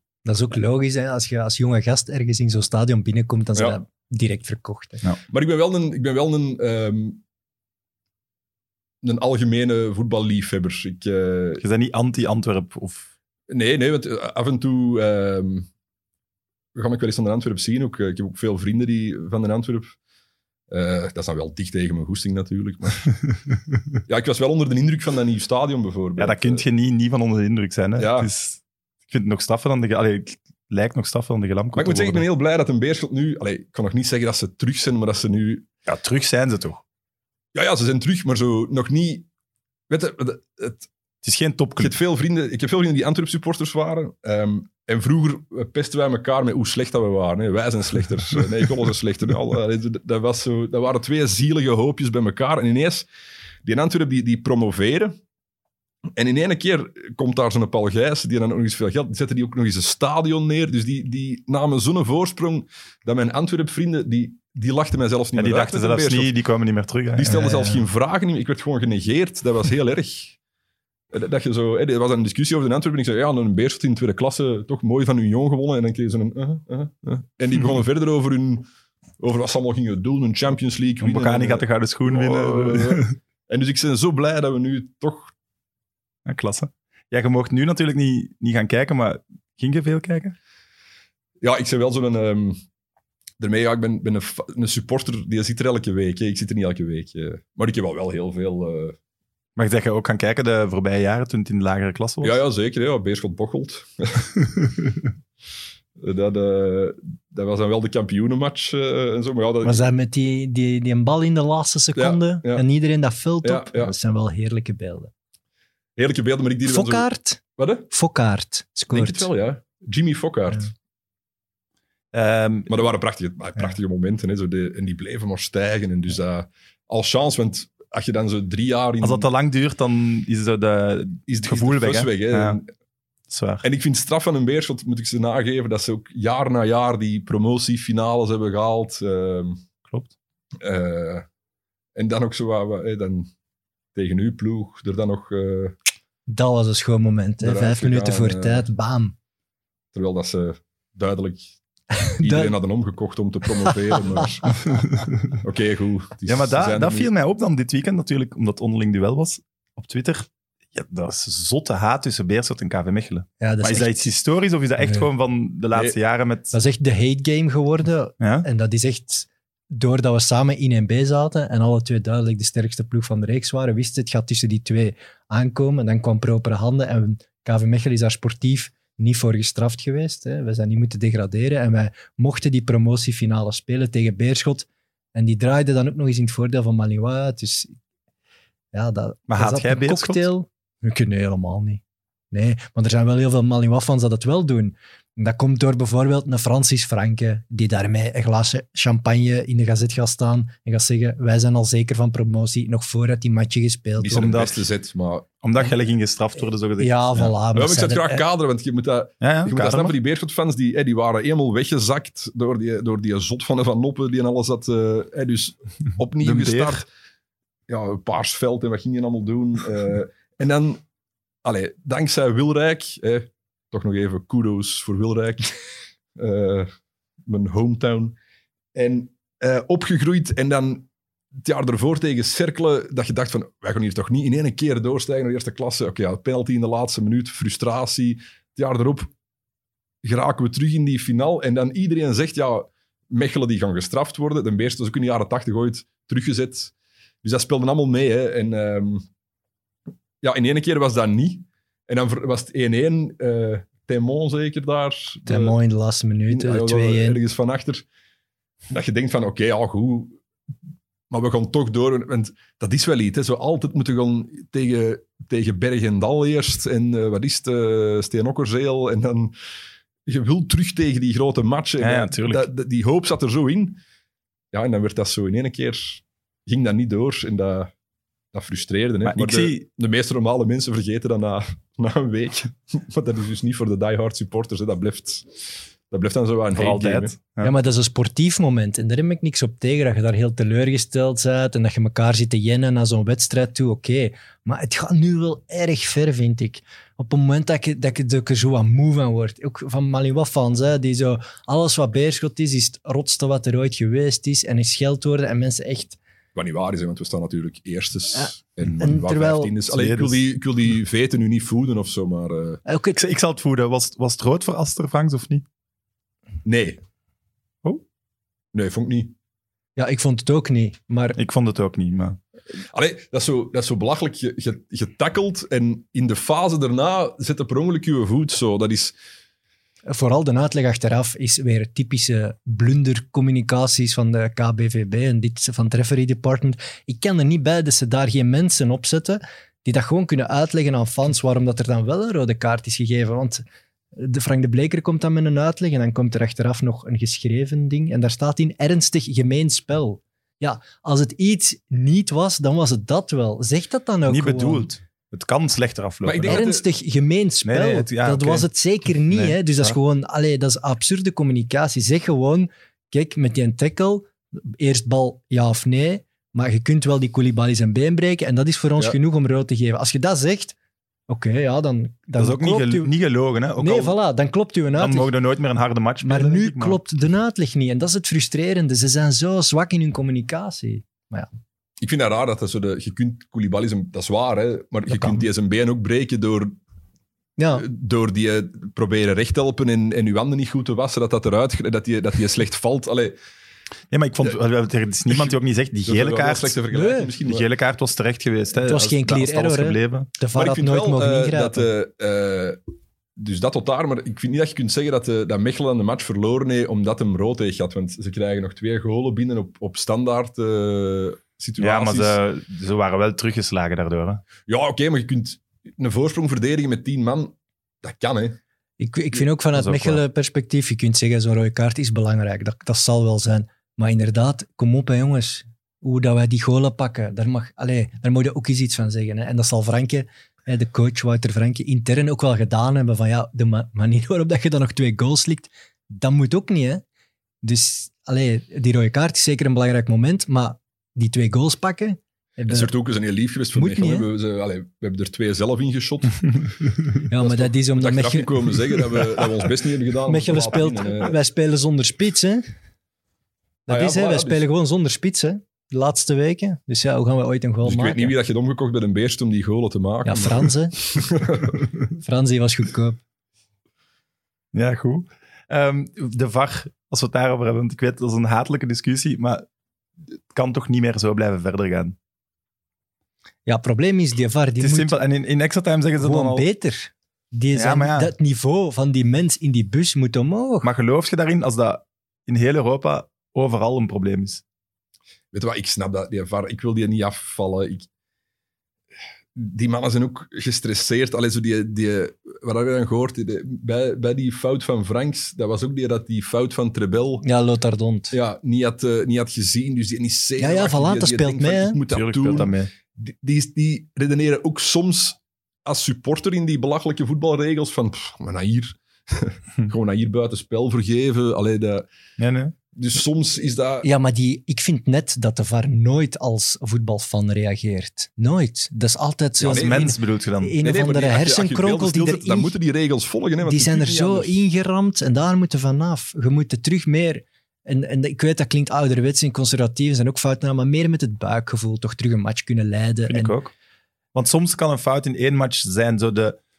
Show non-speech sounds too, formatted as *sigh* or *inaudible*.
Dat is ook logisch, hè. Als je als jonge gast ergens in zo'n stadion binnenkomt, dan zijn Ja. dat direct verkocht. Hè. Maar ik ben wel een, ik ben wel een, ehm, een algemene voetballiefhebber. Ik, eh, Je bent niet anti-Antwerp of... nee, nee, want eh, af en toe ehm ga ik wel eens aan de Antwerp zien. Ook, eh, ik heb ook veel vrienden die van de Antwerp. eh, dat is dan wel dicht tegen mijn goesting natuurlijk. Maar *laughs* ja, ik was wel onder de indruk van dat nieuw stadion bijvoorbeeld. Ja, dat kun je niet, niet van onder de indruk zijn. Hè? eh, Ja. Het is, ik vind het nog straffer dan de... ge- Allee, het lijkt nog straffer dan de gelamkoek Maar ik moet te zeggen, ik ben worden. heel blij dat een Beerschot nu... Allee, ik kan nog niet zeggen dat ze terug zijn, maar dat ze nu... Ja, terug zijn ze toch. Ja, ja, ze zijn terug, maar zo nog niet... Weet je, het, het- Het is geen ik, heb topclub. veel vrienden, ik heb veel vrienden die Antwerp-supporters waren. ehm, en vroeger pesten wij elkaar met hoe slecht dat we waren. hè. Wij zijn *laughs* slechter. eh, Nee, ik was slechter. Al- eh, allee, dat- Dat, was zo, dat waren twee zielige hoopjes bij elkaar. En ineens, die in Antwerp die, die promoveren. En in ene keer komt daar zo'n Paul Gijs, die dan ook nog eens veel geld... Die zetten die ook nog eens een stadion neer. Dus die, die namen zo'n voorsprong dat mijn Antwerp-vrienden... Die, die lachten mij zelfs Ja, niet die meer dachten uit met een zelfs beerschot. niet, die kwamen niet meer terug. hè. Die stelden Ja, ja, Eh. zelfs geen vragen. Ik werd gewoon genegeerd. Dat was heel erg. Eh, Dat je zo, eh, er was een discussie over de Antwerpen. En ik zei, ja, een beerschot in tweede klasse, toch mooi van Union gewonnen. En dan kreeg ze een... eh, eh, eh. En die *laughs* begonnen verder over hun... Over wat ze allemaal gingen doen, een Champions League Om winnen. Bocani en, gaat de eh, gouden schoen winnen. oh, *laughs* eh, eh. En dus ik ben zo blij dat we nu toch... Ja, klasse. Ja, je mocht nu natuurlijk niet, niet gaan kijken, maar ging je veel kijken? Ja, ik ben wel zo'n... ehm daarmee, ja, ik ben, ben een, fa- een supporter, die zit er elke week. hè. Ik zit er niet elke week. eh. Maar ik heb al wel heel veel... eh, Maar je zegt je ook gaan kijken de voorbije jaren toen het in de lagere klasse was? Ja, ja zeker. Ja. Beerschot bochelt. dat, eh, dat was dan wel de kampioenenmatch eh, en zo. Maar ja, dat, Was dat met die, die, die een bal in de laatste seconde ja. en iedereen dat vult Ja, op? ja. Dat zijn wel heerlijke beelden. heerlijke beelden, maar ik die er dan zo- Fokkaart? Wat, hè? Fokkaart Denk scoort. het wel, ja. Jimmy Fokkaart. Ja. Ehm, Maar dat waren prachtige, maar prachtige momenten. Hè, zo de, en die bleven maar stijgen. En dus dat, als chance, want als je dan zo drie jaar in... als dat te lang duurt, dan is zo de... is het gevoel weg, hè? weg hè. Ja. En, *laughs* Zwaar. en ik vind het straf van een Beerschot, moet ik ze nageven, dat ze ook jaar na jaar die promotiefinales hebben gehaald. ehm, Klopt. Eh, en dan ook zo wat, wat, hè, dan tegen uw ploeg, er dan nog, eh, Dat was een schoon moment. Hè? Eruit Vijf gegaan, minuten voor eh. tijd, baam. terwijl dat ze *laughs* duidelijk iedereen hadden omgekocht om te promoveren. maar *laughs* oké, goed. het is- Ja, maar ze dat, zijn dat er viel nu. mij op dan dit weekend natuurlijk, omdat het onderling duel was op Twitter. Ja, dat was zotte haat tussen Beerschot en KV Mechelen. Ja, dat, maar is is echt, dat iets historisch of is dat echt Nee. gewoon van de laatste Nee. jaren met... dat is echt de hate game geworden. Ja? En dat is echt doordat we samen in en B zaten en alle twee duidelijk de sterkste ploeg van de reeks waren, wist het, het gaat tussen die twee aankomen. En dan kwam propere handen en KV Mechelen is daar sportief niet voor gestraft geweest. Hè. We zijn niet moeten degraderen en wij mochten die promotiefinale spelen tegen Beerschot. En die draaide dan ook nog eens in het voordeel van Malinois. uit. Dus ja, dat, Maar dat haat zat jij een Beerschot? cocktail. Ik- Nee, helemaal niet. Nee, want er zijn wel heel veel Malinois-fans dat het wel doen. En Dat komt door bijvoorbeeld een Francis Franke, die daarmee een glaasje champagne in de gazet gaat staan en gaat zeggen, wij zijn al zeker van promotie, nog voordat die matje gespeeld Die is. zijn de Omdat- beste zet, maar... Omdat Gelle ging gestraft worden, zo gezegd. Ja, voilà. ja. Ja, maar ik zou zijn het graag er- kaderen, want je moet dat, Ja, ja, je moet Kader dat snappen. maar. Die Beerschot-fans, die, hè, die waren eenmaal weggezakt door die, door die zot van de Van Noppen, die en alles had... eh, hè, *laughs* dus opnieuw De beer. gestart. Ja, paarsveld en wat ging je allemaal doen. Eh, en dan, allee, dankzij Wilrijk, eh, toch nog even kudos voor Wilrijk, *laughs* eh, mijn hometown. En eh, opgegroeid en dan het jaar ervoor tegen Cerkelen, dat je dacht van, wij gaan hier toch niet in één keer doorstijgen naar de eerste klasse. Oké, ja, penalty in de laatste minuut, frustratie. Het jaar erop geraken we terug in die finale en dan iedereen zegt, ja, Mechelen die gaan gestraft worden. De Beerst was ook in de jaren tachtig ooit teruggezet. Dus dat speelde allemaal mee. Hè. En ehm, ja, in ene keer was dat niet. En dan ver- was het 1-1. eh Temon zeker daar. De- Te mooi in de laatste in- ah, ja, minuten, wel 2-1. Ergens van achter. Dat je denkt van, oké, ja, goed. Maar we gaan toch door. Want dat is wel iets. Hè. Zo altijd moeten gaan tegen, tegen Berg en Dal eerst. En eh, wat is het? eh, Steenokkerzeel. En dan... Je wilt terug tegen die grote matchen. Ja, ja, En tuurlijk. dat- dat- die hoop zat er zo in. Ja, en dan werd dat zo in één keer... Ging dat niet door. En dat, dat frustreerde. Hè. Maar ik de, zie- de meeste normale mensen vergeten dat na, na een week. maar dat is dus niet voor de diehard supporters. Hè. Dat blijft... Dat blijft dan zo aan Voor altijd. Ja. Ja, maar dat is een sportief moment. En daar heb ik niks op tegen. Dat je daar heel teleurgesteld bent en dat je elkaar zit te jennen naar zo'n wedstrijd toe. Oké. Maar het gaat nu wel erg ver, vind ik. Op het moment dat ik, dat ik, dat ik er zo aan moe van word. Ook van Malinois-fans, hè, die zo... Alles wat Beerschot is, is het rotste wat er ooit geweest is. En is worden en mensen echt... Wat niet waar is, hè, want we staan natuurlijk eerstes. Ja. En, En terwijl- terwijl... Alleen, ik, wil die, ik wil die veten nu niet voeden of zo, maar... eh, Ook Ik, het, ik zal het voeden. Was, was het rood voor Aster Franks of niet? nee. Oh? Nee, vond ik niet. ja, ik vond het ook niet. Maar Ik vond het ook niet, maar... Allee, dat is zo, dat is zo belachelijk ge- ge- getackeld. En in de fase daarna zet je per ongeluk je voet zo. Dat is... Vooral de uitleg achteraf is weer typische blundercommunicaties van de KBVB en dit van het referee department. Ik kan er niet bij dat ze daar geen mensen op zetten die dat gewoon kunnen uitleggen aan fans waarom dat er dan wel een rode kaart is gegeven. Want de Frank de Bleker komt dan met een uitleg en dan komt er achteraf nog een geschreven ding en daar staat in ernstig gemeen spel. Ja, als het iets niet was, dan was het dat wel. Zeg dat dan ook niet gewoon. bedoeld. Het kan slechter aflopen. Maar ik denk- Ernstig gemeen spel. Nee, nee, het- ja, dat oké. was het zeker niet. Nee, hè? Dus dat is ja. gewoon allee, dat is absurde communicatie. Zeg gewoon, kijk, met die tackle Eerst bal ja of nee. Maar je kunt wel die Koulibaly zijn been breken. En dat is voor ons Ja. genoeg om rood te geven. Als je dat zegt, oké, ja, dan, dan Dat is ook niet, klopt gelo- uw- niet gelogen. Hè? Ook Nee, al- voilà, dan klopt u een dan uitleg. mogen we nooit meer een harde match spelen. Maar nu denk ik, klopt de uitleg niet. En dat is het frustrerende. Ze zijn zo zwak in hun communicatie. Ik vind dat raar dat, dat zo de, je kunt Koulibaly, zijn- dat is waar, hè, maar je kan. kunt die zijn been ook breken door, Ja, door die eh, proberen recht te helpen en, en je handen niet goed te wassen, dat dat eruit dat die, dat die slecht valt. Allee, Nee, maar ik vond, er is niemand die ook niet zegt, *laughs* die dat is wel gele een kaart, slechte vergelijking Nee. misschien. die maar- gele kaart was terecht geweest. Hè? Het was Als- geen clear als dat was error, hè? gebleven. de VAR Maar ik had vind nooit wel mogen eh, dat... ingrijpen. eh, eh, dus dat tot daar, maar ik vind niet dat je kunt zeggen dat, eh, dat Mechelen de match verloren heeft omdat hem rood heeft gehad. Want ze krijgen nog twee golen binnen op, op standaard eh, Ja, maar situaties. ze, ze waren wel teruggeslagen daardoor. Hè? Ja, oké, maar je kunt een voorsprong verdedigen met tien man. Dat kan, hè. Ik, ik vind ook vanuit Dat is ook waar. Mechelen-perspectief, je kunt zeggen, zo'n rode kaart is belangrijk. Dat, dat zal wel zijn. Maar inderdaad, kom op hè, jongens. Hoe dat wij die golen pakken, daar mag, allee, daar moet je ook eens iets van zeggen. Hè. En dat zal Franke, hè, de coach Wouter Franke, intern ook wel gedaan hebben. Van ja, de ma- manier waarop dat je dan nog twee goals slikt, dat moet ook niet. Hè. Dus allee, die rode kaart is zeker een belangrijk moment. Maar die twee goals pakken... En hebben- Sertoukens zijn heel lief geweest voor Moet Mechelen. niet, we, hebben ze- allee, we hebben er twee *laughs* zelf ingeschot. Ik ja, maar dat is moet omdat achteraf niet Mechelen, komen zeggen dat we, dat we ons best niet *laughs* hebben gedaan. Mechelen Laat in, speelt... eh, Wij spelen zonder spits, hè. Dat Ah ja, is, hè. voilà, Wij dus- spelen gewoon zonder spits, hè. De laatste weken. Dus ja, hoe gaan we ooit een goal dus ik maken? weet niet wie dat je hebt omgekocht bij een beest om die golen te maken. Ja, Frans, *laughs* hè. Frans, die was goedkoop. Ja, goed. Ehm, de VAR, als we het daarover hebben, want ik weet, dat is een hatelijke discussie, maar het kan toch niet meer zo blijven verder gaan. Ja, het probleem is, die VAR, die het is moet simpel. En in, in extra time zeggen ze dan gewoon al... beter. Die Ja, zijn, maar ja. Dat niveau van die mens in die bus moet omhoog. Maar geloof je daarin als dat in heel Europa overal een probleem is? Weet je wat, ik snap dat. Die VAR, ik wil die niet afvallen. Ik, die mannen zijn ook gestresseerd. Allee, zo die, die, wat hebben we dan gehoord? Die- die- bij, bij die fout van Franks, dat was ook die, dat die fout van Trebel Ja, Lothar Dont. ja, niet, had, eh, niet had gezien. Dus die niet zenuwachtig, Ja, ja, voilà, dat die- die speelt denkt van, mee, hè. Ik moet dat Tuurlijk doen. speelt dat mee. Die, die, is- die redeneren ook soms als supporter in die belachelijke voetbalregels van, pff, maar naar hier. *laughs* Gewoon naar hier buiten spel vergeven. Allee, dat, Nee, nee. dus soms is dat... Ja, maar die, ik vind net dat de VAR nooit als voetbalfan reageert. Nooit. Dat is altijd Ja, zo'n Als nee, mens bedoelt je dan? een, een Nee, of nee, maar andere die- als je- als je hersenkronkel beelden die stilzet, Dan erin moeten die regels volgen. Hè, want die dat zijn kun er je zo niet anders. ingeramd en daar moeten vanaf. Je moet er terug meer. En, en ik weet dat klinkt ouderwets en conservatief en zijn ook fouten, maar meer met het buikgevoel toch terug een match kunnen leiden. Vind En, ik ook. Want soms kan een fout in één match zijn, zo de